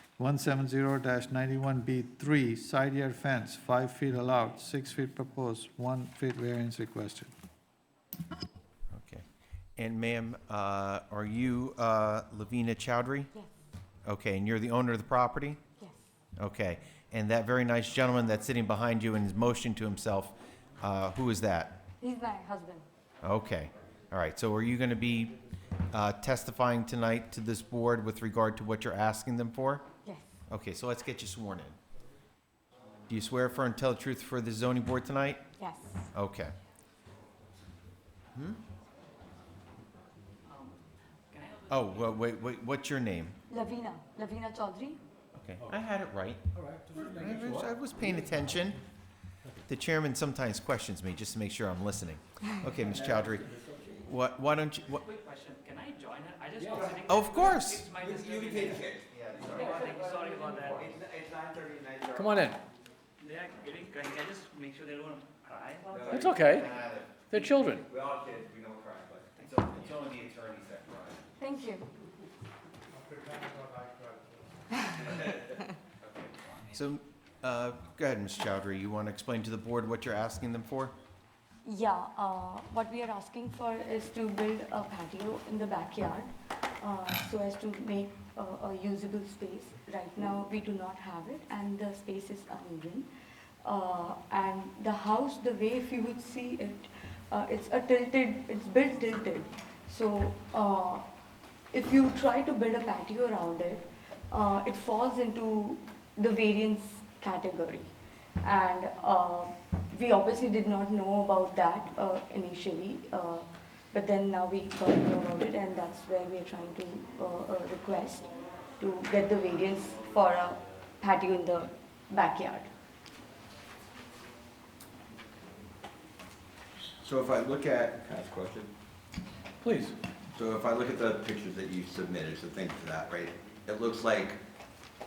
One seven zero ninety-one B three, side yard fence, five feet allowed, six feet proposed, one feet variance requested. Okay. And ma'am, uh, are you uh, Lavina Chowdhury? Yes, Okay, and you're the owner of the property? yes. Okay. And that very nice gentleman that's sitting behind you and is motioning to himself, uh, who is that? He's my husband. Okay. All right. So are you going to be uh, testifying tonight to this board with regard to what you're asking them for? Yes, Okay, so let's get you sworn in. Do you swear affirm and tell the truth for the zoning board tonight? yes. Okay. Hmm? Oh, well, wait, wait, what's your name? Lavina, Lavina Chaudhary. Okay, I had it right. I was- I was paying attention. The chairman sometimes questions me just to make sure I'm listening. Okay, Ms. Chowdhury, what, why don't you, what, oh, Quick question, can I join it? I just was Oh. sitting. of course! It's my disturbing. Sorry about that, sorry about that. Come on in. They are getting, can I just make sure they don't cry about it? It's okay. They're children. We all kids, we don't cry, but it's, it's only the attorneys that cry. Thank you. So, uh, go ahead, Ms. Chowdhury, you want to explain to the board what you're asking them for? Yeah, uh, what we are asking for is to build a patio in the backyard uh, so as to make a, a usable space. Right now, we do not have it, and the space is uneven. Uh, and the house, the way if you would see it, uh, it's a tilted, it's built tilted. So uh, if you try to build a patio around it, uh, it falls into the variance category. And uh, we obviously did not know about that uh, initially, uh, but then now we got to know about it, and that's where we are trying to uh, uh, request to get the variance for a patio in the backyard. So if I look at, can I ask a question? Please. So if I look at the pictures that you submitted, so thank you for that, right? It looks like